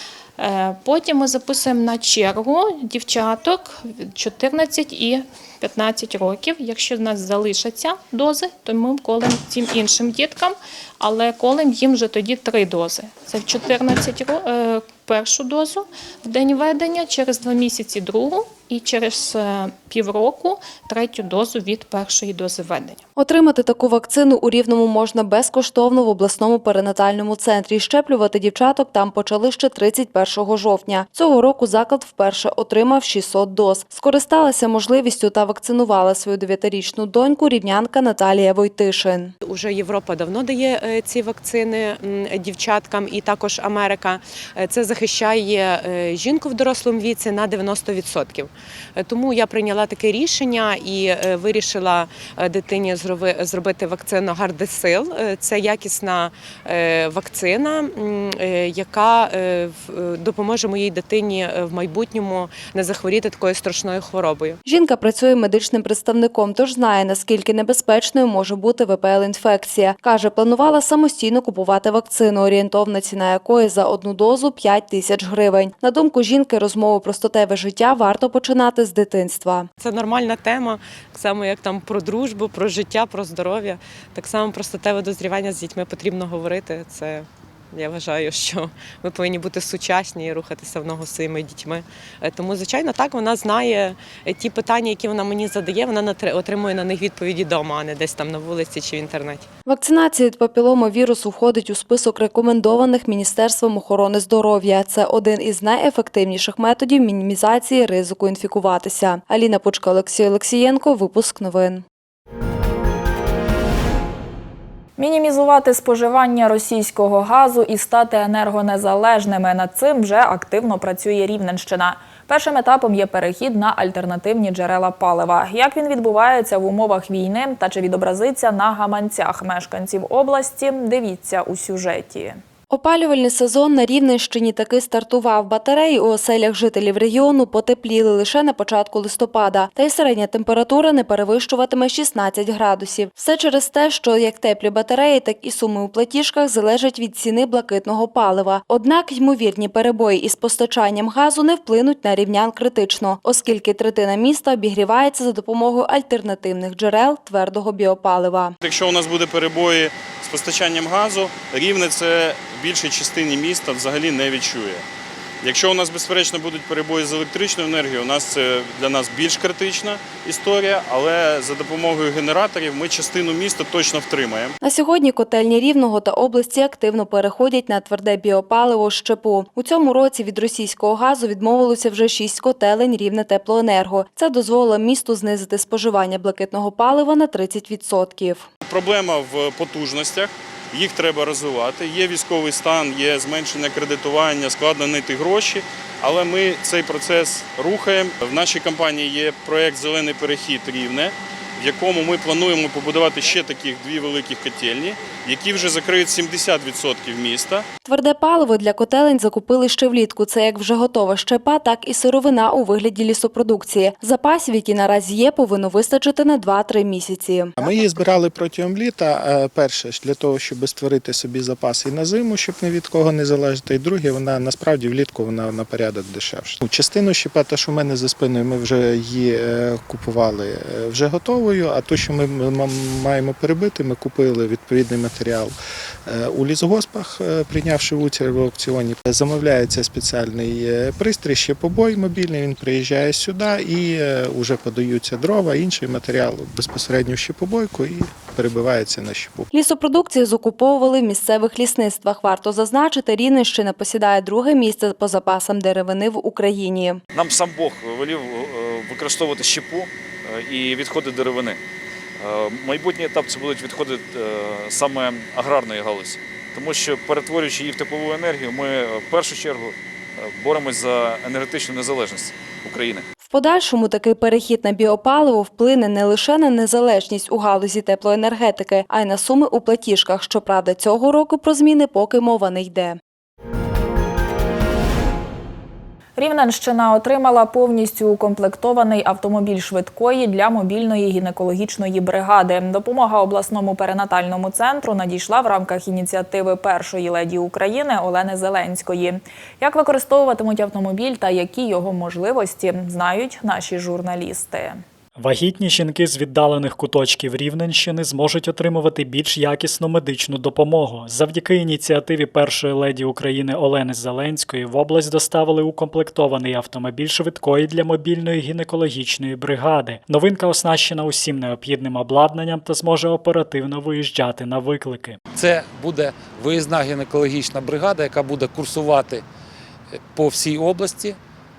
Е, Потім ми записуємо на чергу дівчаток 14 і 15 років. Якщо в нас залишаться дози, то ми колем цим іншим діткам, але колем їм вже тоді три дози. Це в 14 ро- е, першу дозу в день ведення, через два місяці другу і через е, півроку третю дозу від першої дози введення. Отримати таку вакцину у Рівному можна безкоштовно в обласному перинатальному центрі. Щеплювати дівчаток там почали ще 31 жовтня. Цього року заклад вперше отримав 600 доз. Скористалася можливістю та вакцинувала свою 9-річну доньку рівнянка Наталія Войтишин. Уже Європа давно дає е, ці вакцини дівчаткам, і також Америка. Е, Це захищає жінку в дорослому віці на 90%. Е, Тому я прийняла таке рішення і е, вирішила е, дитині зробити вакцину Гардесил. Це якісна вакцина, яка допоможе моїй дитині в майбутньому не захворіти такою страшною хворобою. Жінка працює медичним представником, тож знає, наскільки небезпечною може бути ВПЛ-інфекція. Каже, планувала самостійно купувати вакцину, орієнтовна ціна якої за одну дозу 5 тисяч гривень. На думку жінки, розмову про статеве життя варто починати з дитинства. Це нормальна тема, так само як там про дружбу, про життя, про здоров'я. Так само про статеве дозрівання з дітьми потрібно говорити. Це я вважаю, що ми повинні бути сучасні і рухатися в ногу з своїми дітьми. Е, Тому, звичайно, так вона знає е, ті питання, які вона мені задає. Вона отримує на них відповіді вдома, а не десь там на вулиці чи в інтернеті. Вакцинація від папіломовірусу входить у список рекомендованих Міністерством охорони здоров'я. Це один із найефективніших методів мінімізації ризику інфікуватися. Аліна Пучка, Олексій Олексієнко. Випуск новин. Мінімізувати споживання російського газу і стати енергонезалежними. Над цим вже активно працює Рівненщина. Першим етапом є перехід на альтернативні джерела палива. Як він відбувається в умовах війни та чи відобразиться на гаманцях мешканців області? Дивіться у сюжеті. Опалювальний сезон на Рівненщині таки стартував. Батареї у оселях жителів регіону потепліли лише на початку листопада, та й середня температура не перевищуватиме 16 градусів. Все через те, що як теплі батареї, так і суми у платіжках залежать від ціни блакитного палива. Однак ймовірні перебої із постачанням газу не вплинуть на рівнян критично, оскільки третина міста обігрівається за допомогою альтернативних джерел твердого біопалива. Якщо у нас буде перебої з постачанням газу, рівне це більшій частині міста взагалі не відчує. Якщо у нас безперечно будуть перебої з електричною енергією, у нас це для нас більш критична історія, але за допомогою генераторів ми частину міста точно втримаємо. На сьогодні котельні Рівного та області активно переходять на тверде біопаливо щепу. У цьому році від російського газу відмовилося вже шість котелень Рівне Теплоенерго. Це дозволило місту знизити споживання блакитного палива на 30%. Проблема в потужностях. Їх треба розвивати. Є військовий стан, є зменшення кредитування, складно знайти гроші. Але ми цей процес рухаємо. В нашій компанії є проект Зелений перехід рівне, в якому ми плануємо побудувати ще таких дві великих котельні, які вже закриють 70% міста. Тверде паливо для котелень закупили ще влітку. Це як вже готова щепа, так і сировина у вигляді лісопродукції. Запасів, які наразі є, повинно вистачити на 2-3 місяці. Ми її збирали протягом літа. е, Перше ж для того, щоб створити собі запаси і на зиму, щоб ні від кого не залежати. І друге, вона насправді влітку вона на порядок дешевша. Ну, Частину щепа, те, що в мене за спиною, ми вже її е, купували е, вже готовою. А то, що ми маємо перебити, ми купили відповідний матеріал е, у лісгоспах, е, прийнявши участь в аукціоні. Замовляється спеціальний е, пристрій, щепобой мобільний. Він приїжджає сюди і вже подаються дрова, інший матеріал безпосередньо в щепобойку і перебивається на щепу. Лісопродукцію закуповували в місцевих лісництвах. Варто зазначити, Рівненщина посідає друге місце по запасам деревини в Україні. Нам сам Бог велів використовувати щепу і відходи деревини. Е, Майбутній етап це будуть відходи е, саме аграрної галузі, тому що перетворюючи її в теплову енергію, ми е, в першу чергу боремось за енергетичну незалежність України. В подальшому такий перехід на біопаливо вплине не лише на незалежність у галузі теплоенергетики, а й на суми у платіжках. Щоправда, цього року про зміни поки мова не йде. Рівненщина отримала повністю укомплектований автомобіль швидкої для мобільної гінекологічної бригади. Допомога обласному перинатальному центру надійшла в рамках ініціативи першої леді України Олени Зеленської. Як використовуватимуть автомобіль та які його можливості, знають наші журналісти. Вагітні жінки з віддалених куточків Рівненщини зможуть отримувати більш якісну медичну допомогу. Завдяки ініціативі першої леді України Олени Зеленської в область доставили укомплектований автомобіль швидкої для мобільної гінекологічної бригади. Новинка оснащена усім необхідним обладнанням та зможе оперативно виїжджати на виклики. Це буде виїзна гінекологічна бригада, яка буде курсувати по всій області,